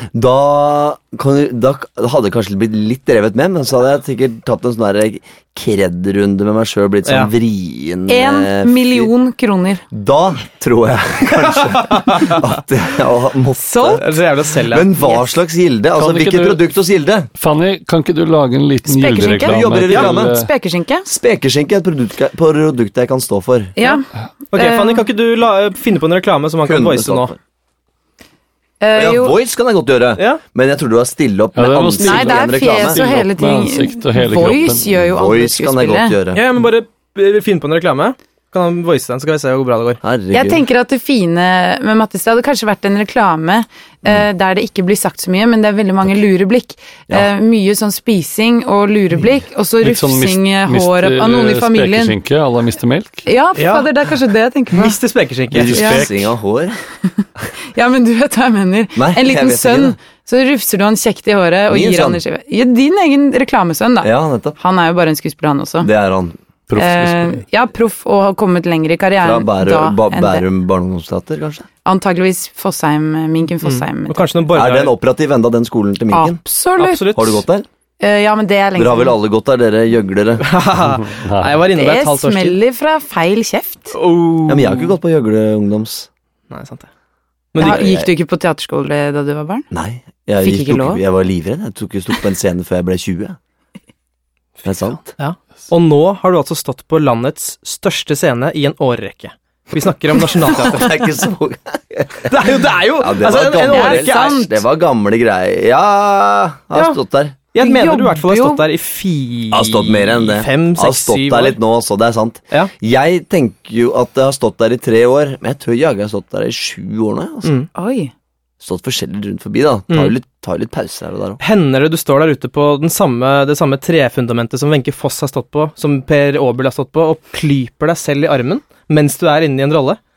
Da, kan, du- da k- hadde jeg kanskje blitt litt revet med, men så hadde jeg sikkert tatt en sånn der kred-runde med meg sjøl, blitt sånn Ja. vrien eh, fyr. Én million kroner. Da tror jeg kanskje at jeg måtte Solgt? Det er så jævlig å selge. Men hva slags Gilde? Altså, Kan ikke Hvilket du- produkt hos Gilde? Fanny, kan ikke du lage en liten Spekeskinke? Gilde-reklame? Du jobber i til, reklame. eh, Spekeskinke? Spekeskinke er et produkt, produkt jeg kan stå for. Ja. ok, Fanny, kan ikke du la, eh, finne på en reklame som han kan Kunne voice stått nå? for. Eh, Ja, jo. voice kan jeg godt gjøre, Ja. men jeg tror du har stille opp Ja, med det var ansikt stille Nei, det i en er fjes reklame. og hele Stille opp ting. med ansikt og hele Voice kroppen. gjør jo alle Voice kan jeg godt skuespillere. gjøre. Ja, ja, men bare eh, finne på en reklame. Kan han voice den, så skal vi se hvor bra det går. Jeg Herregud. tenker at det fine med Mattis, det hadde kanskje vært en reklame Mm. eh, der det ikke blir sagt så mye, men det er veldig mange lure blikk. Eh, mye sånn spising og lure Mm. blikk, og så Litt sånn mis- rufsing eh, hår mister, av noen i eh, familien. Spekeskinke à la Mr. Melk? Ja, fy Ja. fader, det er kanskje det jeg tenker på. Mister spekeskinke. Litt Ja. Spissing av hår. Ja, men du vet hva jeg mener. Nei, en jeg liten vet ikke sønn, det. så rufser du han kjekt i håret og Min gir han sønn. en skive. Ja, din egen reklamesønn, da. Ja, nettopp. Han er jo bare en skuespiller, han også. Det er han. Proff skuespiller. Eh, ja, proff og har kommet lenger i Fra karrieren da Bærum, ba, enn det. Bærum barne- og ungdomsteater, kanskje? Antakeligvis Fossheim, Minken Fossheim. Og kanskje noen Er den borgere operativ enda, den skolen til Mm. Minken? Absolutt. Absolutt. Har du gått der? Eh, ja, men det er lenge Dere har vel alle gått der, dere gjøglere? Nei. Nei, jeg var inne der et Det halvt års tid. smeller fra feil kjeft. Oh. Ja, men jeg har ikke gått på gjøgle ungdoms. Nei, sant det. Men Ja, de, gikk du ikke på teaterskole da du var barn? Nei. Jeg, Fikk gikk ikke jo lov? jeg var livredd. Jeg tok jo stort på en scene før jeg ble 20. Det er sant. og nå har du altså stått på landets største scene i en årrekke. Vi snakker om Nationaltheatret. Det er ikke så Det er jo, det er jo Ja, det altså, var en, en gamle årrekke er Æsj, Det var gamle greier. Ja, jeg Ja. har stått der. Jeg Du mener du i hvert fall har jobber stått der i Jeg har stått mer enn det. fire, fem, Jeg har seks, stått syv der år. litt nå også, det er sant. Ja. Jeg tenker jo at jeg har stått der i tre år, men jeg tør jaggu jeg har stått der i sju år nå. jeg, Altså. Mm. Oi. Stått forskjellig rundt forbi, da. Tar jo litt, tar jo litt pauser her og der òg. Hender det du står der ute på den samme, det samme trefundamentet som Wenche Foss har stått på, som Per Aabel har stått på, og klyper deg selv i armen mens du er inne i en rolle?